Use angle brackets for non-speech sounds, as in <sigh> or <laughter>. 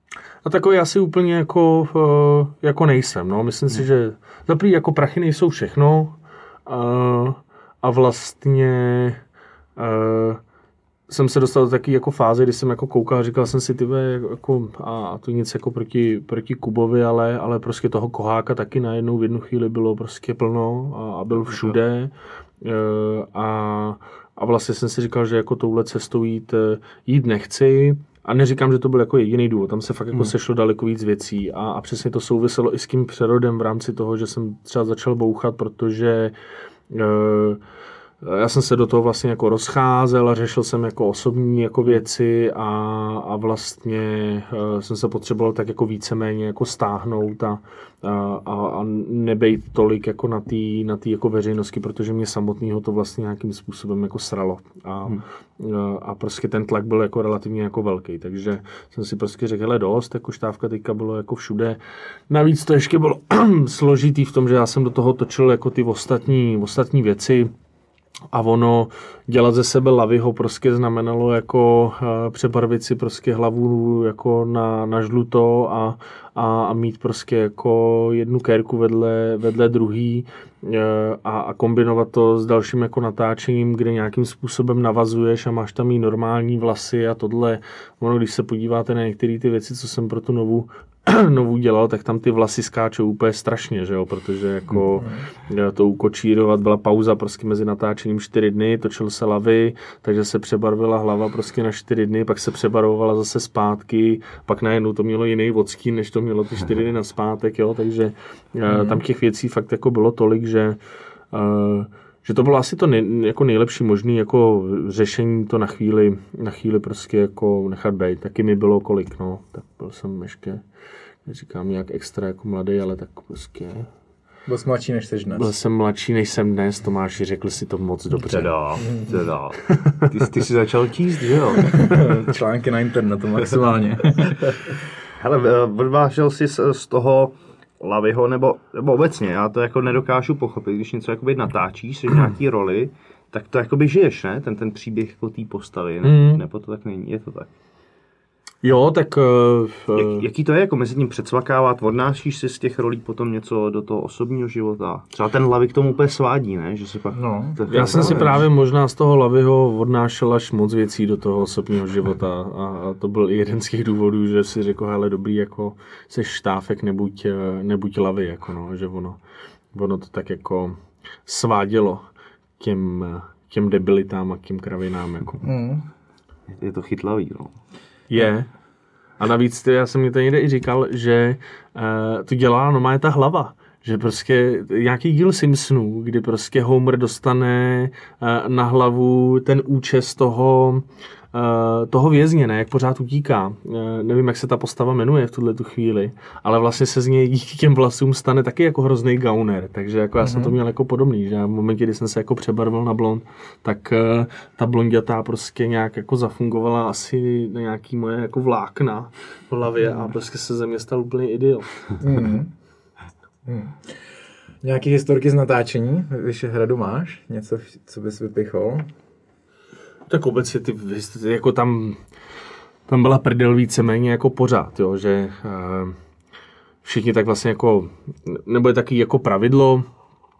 A takový asi úplně jako, jako nejsem. No. Myslím si, že zaprý jako prachy nejsou všechno a, a vlastně a, jsem se dostal do takové jako fáze, kdy jsem jako koukal, říkal jsem si, ty jako, a to nic jako proti, proti Kubovi, ale, ale prostě toho koháka taky najednou v jednu chvíli bylo prostě plno a, a byl všude a, a vlastně jsem si říkal, že jako touhle cestou jít, jít nechci, a neříkám, že to byl jako jediný důvod, tam se fakt jako hmm. sešlo daleko víc věcí a, a přesně to souviselo i s tím přerodem v rámci toho, že jsem třeba začal bouchat, protože e, já jsem se do toho vlastně jako rozcházel a řešil jsem jako osobní jako věci a, a vlastně uh, jsem se potřeboval tak jako víceméně jako stáhnout a, a, a nebejt tolik jako na té na tý jako veřejnosti, protože mě samotného to vlastně nějakým způsobem jako sralo a, hmm. a, a prostě ten tlak byl jako relativně jako velký, takže jsem si prostě řekl, hele dost, jako štávka teďka bylo jako všude. Navíc to ještě bylo <clears throat> složitý v tom, že já jsem do toho točil jako ty ostatní, ostatní věci, a ono dělat ze sebe lavyho prostě znamenalo jako uh, přebarvit si prostě hlavu jako na, na žluto a, a, a mít prostě jako jednu kérku vedle, vedle druhý uh, a, a kombinovat to s dalším jako natáčením, kde nějakým způsobem navazuješ a máš tam i normální vlasy a tohle. Ono, když se podíváte na některé ty věci, co jsem pro tu novou <clears throat> novou dělal, tak tam ty vlasy skáčou úplně strašně, že jo, protože jako mm-hmm. to ukočírovat byla pauza prostě mezi natáčením čtyři dny, točil se lavy, takže se přebarvila hlava prostě na čtyři dny, pak se přebarvovala zase zpátky, pak najednou to mělo jiný vodský, než to mělo ty čtyři dny na zpátek, jo, takže mm-hmm. tam těch věcí fakt jako bylo tolik, že uh, že to bylo asi to nej, jako nejlepší možný jako řešení to na chvíli, na chvíli prostě jako nechat být. Taky mi bylo kolik, no, tak byl jsem ještě neříkám nějak extra jako mladý, ale tak prostě... Byl jsi mladší než jsi dnes. Byl jsem mladší než jsem dnes, Tomáši, řekl si to moc dobře. Teda, teda. <laughs> Ty, ty jsi začal číst, že jo? <laughs> Články na internetu maximálně. <laughs> Hele, odvážel jsi z toho Lavyho, nebo, nebo obecně, já to jako nedokážu pochopit, když něco jakoby natáčíš, jsi v nějaký roli, tak to jakoby žiješ, ne? Ten, ten příběh jako té postavy, ne? Mm. nebo to tak není, je to tak. Jo, tak... Uh, Jak, jaký to je, jako mezi tím předsvakávat, odnášíš si z těch rolí potom něco do toho osobního života? Třeba ten Lavy k tomu úplně svádí, ne? Že si pak, No, já jsem si právě možná z toho Lavyho odnášel až moc věcí do toho osobního života a, a to byl i jeden z těch důvodů, že si řekl, hele dobrý, jako se štáfek, nebuď, eh, nebuď Lavy, jako no, že ono, ono to tak jako svádělo těm, těm debilitám a těm kravinám, jako. Mm. Je to chytlavý, no. Je. A navíc, ty, já jsem mi to někde i říkal, že uh, to dělá normálně ta hlava. Že prostě nějaký díl Simpsonů, kdy prostě Homer dostane uh, na hlavu ten účes toho, toho vězně, ne, jak pořád utíká. Uh, nevím, jak se ta postava jmenuje v tuhle tu chvíli, ale vlastně se z něj díky těm vlasům stane taky jako hrozný gauner. Takže jako já jsem to měl jako podobný, že v momentě, kdy jsem se jako přebarvil na blond, tak uh, ta blondětá prostě nějak jako zafungovala asi na nějaký moje jako vlákna v hlavě a prostě se ze mě stal úplný idiot. Mm. Mm. Nějaký historky z natáčení Vyšehradu máš? Něco, co bys vypichol? Tak obecně ty, jako tam, tam byla prdel víceméně jako pořád, jo, že uh, všichni tak vlastně jako, nebo je taky jako pravidlo,